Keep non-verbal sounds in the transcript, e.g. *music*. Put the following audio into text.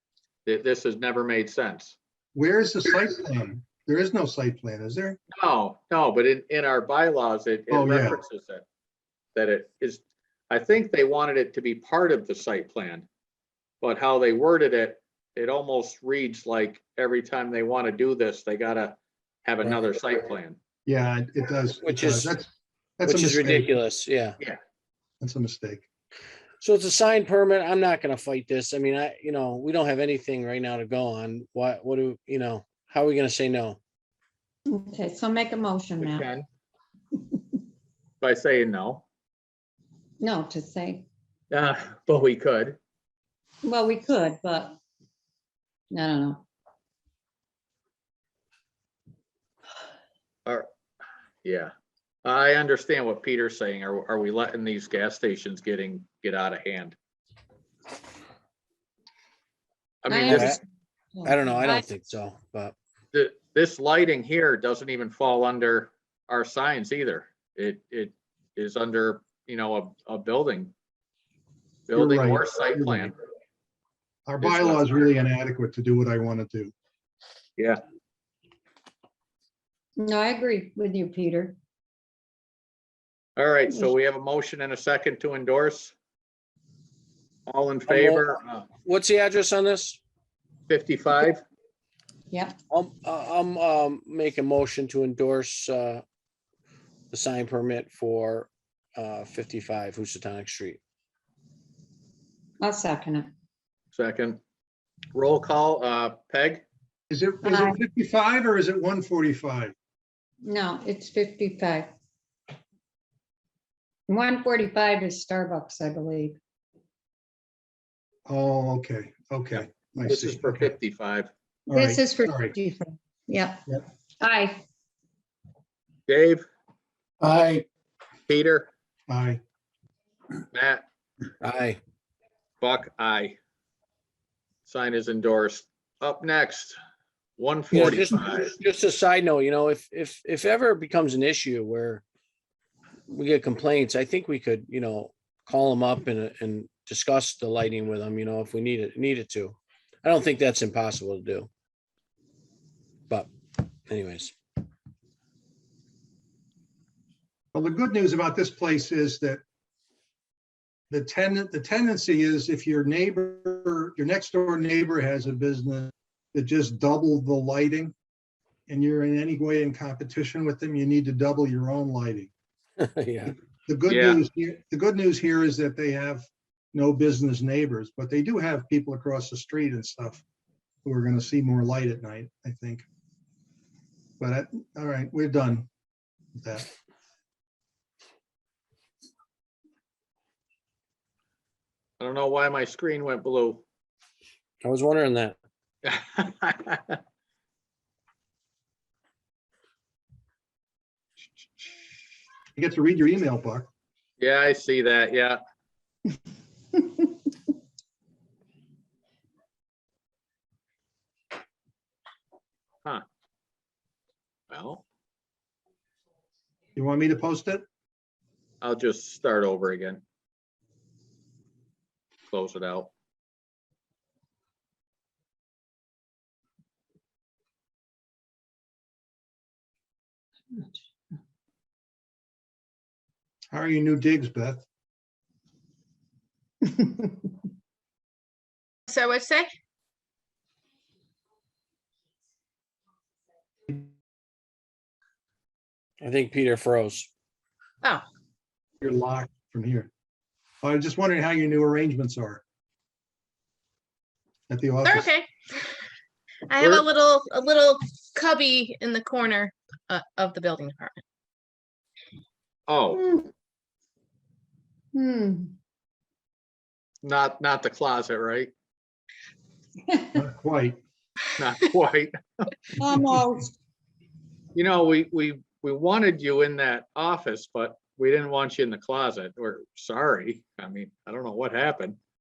Th- This has never made sense. Where is the site plan? There is no site plan, is there? No, no, but in, in our bylaws, it it Oh, yeah. references it. That it is, I think they wanted it to be part of the site plan. But how they worded it, it almost reads like every time they want to do this, they gotta have another site plan. Yeah, it- it does. it Which does. is- That's that's a which is mistake. ridiculous, yeah. That's a mistake. So it's a sign permit. I'm not gonna fight this. I mean, I, you know, we don't have anything right now to go on. What, what do, you know, how are we gonna say no? Okay, so make a motion, We Matt. can. *laughs* By saying no, No, to say, uh, but we could. well, we could, but I don't know. Yeah. I understand what Peter's saying. Are, are we letting these gas stations getting, get out of hand? I mean, I this, I don't know. I don't think so, but th- this lighting here doesn't even fall under our signs either. It, it is under, you know, a, a building. Building right. or site You're plan. Our It's not- bylaw is really inadequate to do what I want to do. No, I agree with you, Peter. All right, so we have a motion and a second to endorse. All in all- favor, uh, what's the address on this? fifty-five? Yep, I'll, I'll, um, make a motion to endorse, uh, the sign permit for, uh, fifty-five Housatonic Street. I'll second it. Second. Roll call, uh, Peg? Is it, is Aye. it 55 or is it 145? No, it's fifty-five. One forty-five is Starbucks, I believe. Oh, okay, okay. I This is see. for Okay. fifty-five. All right, This is for all right. fifty-five. Yep. Yep. Aye, Dave, Aye, Peter, Aye. Matt, Aye. Buck, I. Sign is endorsed. Up next, one Yeah, just, forty-five. just- just a side note, you know, if, if, if ever it becomes an issue where we get complaints, I think we could, you know, call them up and, and discuss the lighting with them, you know, if we need it, needed to. I don't think that's impossible to do. But anyways, *laughs* Well, the good news about this place is that the tenant, the tendency is if your neighbor, your next door neighbor has a business that just doubled the lighting and you're in any way in competition with them, you need to double your own lighting. yeah, The good Yeah. news, here- the good news here is that they have no business neighbors, but they do have people across the street and stuff who are gonna see more light at night, I think. But, I- all right, we're done with that. I don't know why my screen went blue. *laughs* I was wondering that. You get to read your email, Buck. Yeah, I see that, yeah. Huh. Well, You want me to post it? I'll just start over again. Close it out. How are your new digs, Beth? So I would say, I think Peter froze. You're locked from here. I was just wondering how your new arrangements are. At the they're office. okay. I have Where- a little, a little cubby in the corner uh, of the building department. Oh, Hmm. Hmm. *laughs* not, not the closet, right? *laughs* Not quite. Not quite. Almost. You know, we, we, we wanted you in that office, but we didn't want you in the closet. We're sorry. I mean, I don't know what happened.